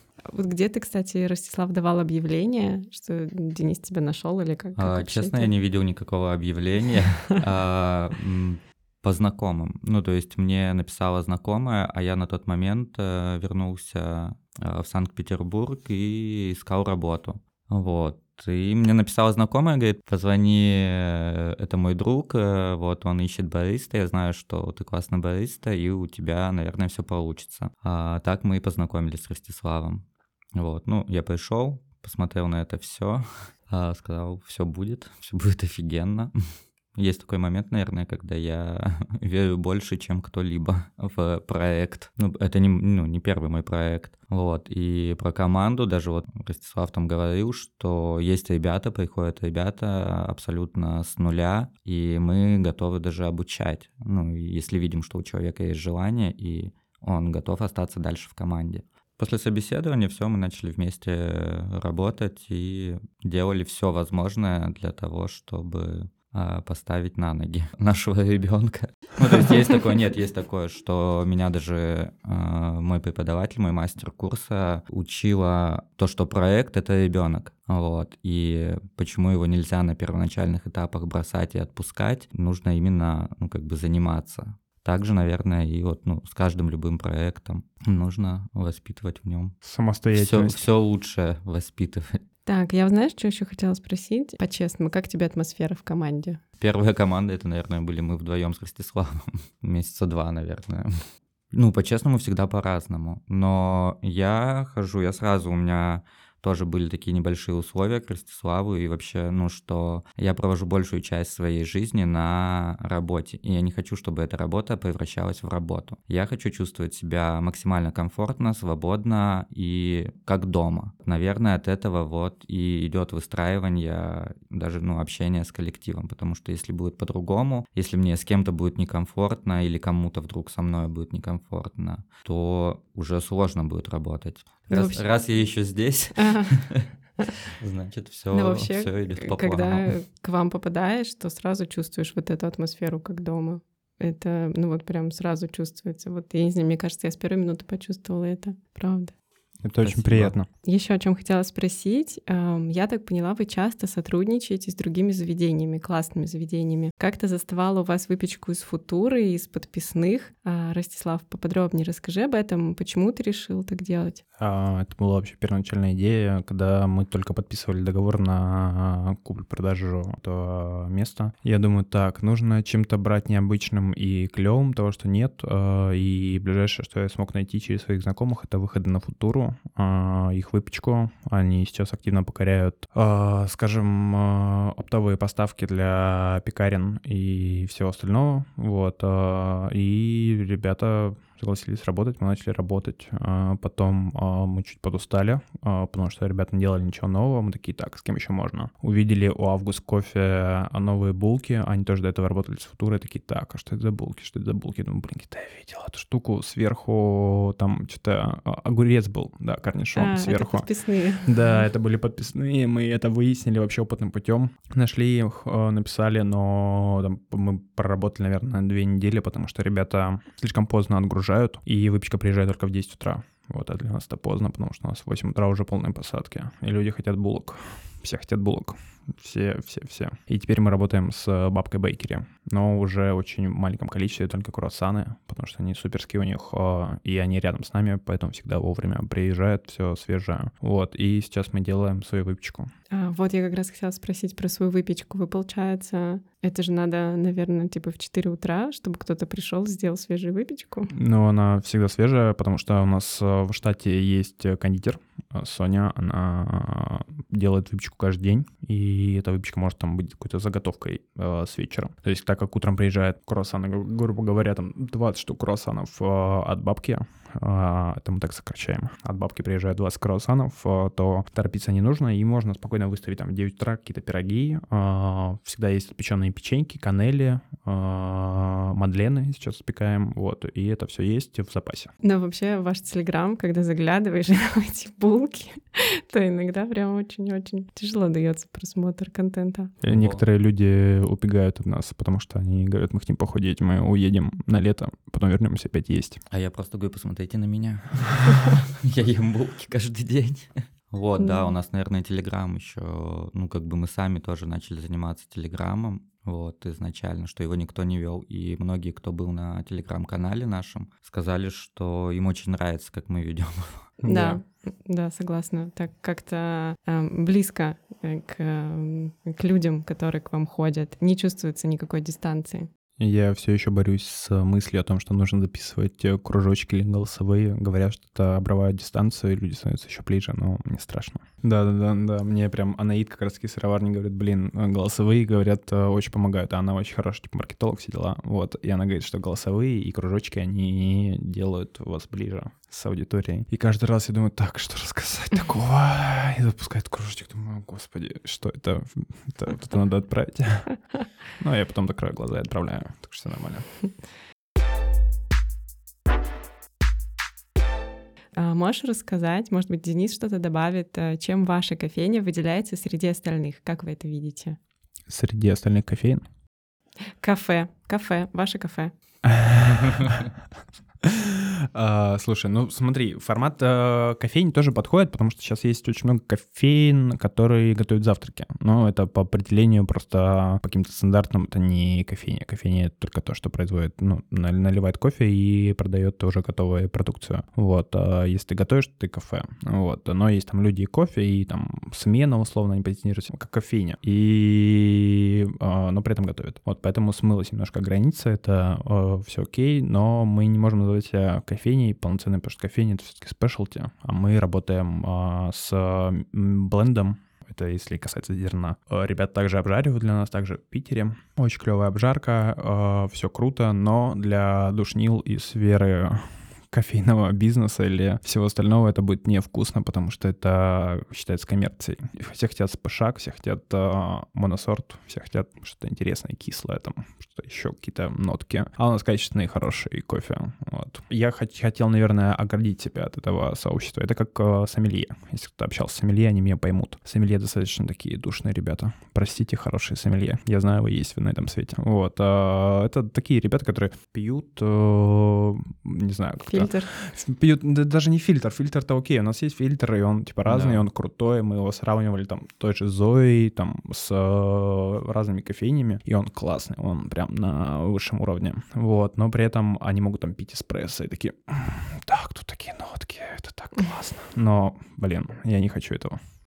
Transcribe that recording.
Вот где ты, кстати, Ростислав давал объявление, что Денис тебя нашел или как? как а, честно, это? я не видел никакого объявления. А, по знакомым. Ну, то есть мне написала знакомая, а я на тот момент э, вернулся э, в Санкт-Петербург и искал работу. Вот. И мне написала знакомая, говорит, позвони, э, это мой друг, э, вот он ищет бариста, я знаю, что ты классный бариста, и у тебя, наверное, все получится. А так мы и познакомились с Ростиславом. Вот, ну, я пришел, посмотрел на это все, а, сказал, все будет, все будет офигенно. Есть такой момент, наверное, когда я верю больше, чем кто-либо в проект. Ну, это не, ну, не первый мой проект. Вот. И про команду даже вот Ростислав там говорил, что есть ребята, приходят ребята абсолютно с нуля, и мы готовы даже обучать. Ну, если видим, что у человека есть желание, и он готов остаться дальше в команде. После собеседования все, мы начали вместе работать и делали все возможное для того, чтобы поставить на ноги нашего ребенка. Ну, то есть есть такое, нет, есть такое, что меня даже э, мой преподаватель, мой мастер курса учила то, что проект — это ребенок. Вот. И почему его нельзя на первоначальных этапах бросать и отпускать, нужно именно, ну, как бы заниматься. Также, наверное, и вот ну, с каждым любым проектом нужно воспитывать в нем. Самостоятельность. Все, все лучше воспитывать. Так, я знаешь, что еще хотела спросить? По-честному, как тебе атмосфера в команде? Первая команда, это, наверное, были мы вдвоем с Ростиславом. Месяца два, наверное. Ну, по-честному, всегда по-разному. Но я хожу, я сразу, у меня тоже были такие небольшие условия к Ростиславу, и вообще, ну, что я провожу большую часть своей жизни на работе, и я не хочу, чтобы эта работа превращалась в работу. Я хочу чувствовать себя максимально комфортно, свободно и как дома. Наверное, от этого вот и идет выстраивание даже, ну, общения с коллективом, потому что если будет по-другому, если мне с кем-то будет некомфортно или кому-то вдруг со мной будет некомфортно, то уже сложно будет работать. Ну, раз, вообще... раз я еще здесь, значит, все, ну, вообще, все идет по когда плану. к вам попадаешь, то сразу чувствуешь вот эту атмосферу, как дома. Это, ну вот прям сразу чувствуется. Вот я не знаю, мне кажется, я с первой минуты почувствовала это, правда. Это Спасибо. очень приятно. Еще о чем хотела спросить. Я так поняла, вы часто сотрудничаете с другими заведениями, классными заведениями. Как-то заставала у вас выпечку из футуры, из подписных. А, Ростислав, поподробнее расскажи об этом. Почему ты решил так делать? А, это была вообще первоначальная идея, когда мы только подписывали договор на куплю-продажу этого места. Я думаю, так, нужно чем-то брать необычным и клевым, того, что нет. А, и ближайшее, что я смог найти через своих знакомых, это выходы на футуру а, их выпечку. Они сейчас активно покоряют, а, скажем, а, оптовые поставки для пекарен и всего остального. Вот. И ребята согласились работать, мы начали работать. А, потом а, мы чуть подустали, а, потому что ребята не делали ничего нового. Мы такие, так, с кем еще можно? Увидели у Август кофе новые булки, они тоже до этого работали с Футурой, такие, так, а что это за булки, что это за булки? Думаю, блин, где я видел эту штуку сверху, там что-то огурец был, да, корнишон а, сверху. Это подписные. Да, это были подписные, мы это выяснили вообще опытным путем. Нашли их, написали, но там, мы проработали, наверное, две недели, потому что ребята слишком поздно отгружали загружают, и выпечка приезжает только в 10 утра. Вот, а для нас это поздно, потому что у нас в 8 утра уже полные посадки, и люди хотят булок. Все хотят булок. Все, все, все. И теперь мы работаем с бабкой Бейкери, но уже в очень маленьком количестве, только круассаны, потому что они суперские у них, а, и они рядом с нами, поэтому всегда вовремя приезжают, все свежее. Вот, и сейчас мы делаем свою выпечку. А, вот я как раз хотела спросить про свою выпечку. Вы, получается, это же надо, наверное, типа в 4 утра, чтобы кто-то пришел, сделал свежую выпечку? Ну, она всегда свежая, потому что у нас в штате есть кондитер, Соня, она делает выпечку каждый день, и эта выпечка может там быть какой-то заготовкой э, с вечера. То есть так как утром приезжает круассаны, грубо говоря, там 20 штук круассанов э, от бабки, э, это мы так сокращаем, от бабки приезжает 20 круассанов, э, то торопиться не нужно, и можно спокойно выставить там в 9 утра какие-то пироги, э, всегда есть печеные печеньки, канели, э, мадлены сейчас спекаем, вот, и это все есть в запасе. Но вообще ваш телеграм, когда заглядываешь в булки, то иногда прям очень-очень тяжело дается просмотр контента. И Некоторые люди убегают от нас, потому что они говорят, мы хотим похудеть, мы уедем на лето, потом вернемся опять есть. А я просто говорю, посмотрите на меня. Я ем булки каждый день. Вот, да, у нас, наверное, Телеграм еще, ну, как бы мы сами тоже начали заниматься Телеграмом, вот, изначально, что его никто не вел. И многие, кто был на Телеграм-канале нашем, сказали, что им очень нравится, как мы ведем его. Да, да, согласна. Так как-то э, близко э, к, э, к людям, которые к вам ходят. Не чувствуется никакой дистанции. Я все еще борюсь с мыслью о том, что нужно записывать э, кружочки или голосовые. Говорят, что это обрывает дистанцию, и люди становятся еще ближе, но мне страшно. Да-да-да, да. Мне прям Анаид как раз таки сыроварник говорит, блин, э, голосовые, говорят, э, очень помогают. А она очень хороший, типа, маркетолог, все дела. Вот. И она говорит, что голосовые и кружочки, они делают вас ближе с аудиторией. И каждый раз я думаю, так, что рассказать такого? И запускает кружочек, думаю, господи, что это? Это, это надо отправить. Ну, я потом закрою глаза и отправляю, так что все нормально. А можешь рассказать, может быть, Денис что-то добавит, э, чем ваша кофейня выделяется среди остальных? Как вы это видите? Среди остальных кофеин? Кафе, кафе, ваше кафе. А, слушай, ну смотри, формат э, кофейни тоже подходит, потому что сейчас есть очень много кофеин, которые готовят завтраки. Но это по определению просто по каким-то стандартам это не кофейня. Кофейня — это только то, что производит, ну, наливает кофе и продает уже готовую продукцию. Вот. А если ты готовишь, то ты кафе. Вот. Но есть там люди и кофе, и там смена, условно, они позиционируются как кофейня. И... А, но при этом готовят. Вот, поэтому смылась немножко граница, это э, все окей, но мы не можем назвать себя кофейней полноценной, потому что кофейня — это все-таки спешлти, а мы работаем а, с блендом, это если касается зерна. А, ребят также обжаривают для нас, также в Питере. Очень клевая обжарка, а, все круто, но для душнил и сферы кофейного бизнеса или всего остального это будет невкусно, потому что это считается коммерцией. Все хотят спешак, все хотят э, моносорт, все хотят что-то интересное, кислое, там еще, какие-то нотки. А у нас качественный, хороший кофе. Вот. Я хот- хотел, наверное, оградить себя от этого сообщества. Это как э, сомелье. Если кто-то общался с сомелье, они меня поймут. Сомелье достаточно такие душные ребята. Простите, хорошие сомелье. Я знаю, вы есть вы на этом свете. Вот. Э, это такие ребята, которые пьют, э, не знаю, как Фильтр. Пьют, да, даже не фильтр, фильтр-то окей, у нас есть фильтр, и он типа разный, Да. он крутой, мы его сравнивали там той же Зоей, там с э, разными кофейнями, и он классный, он прям на высшем уровне, вот, но при этом они могут там пить эспрессо и такие, «М, так, тут такие нотки, это так классно, но, блин, я не хочу этого.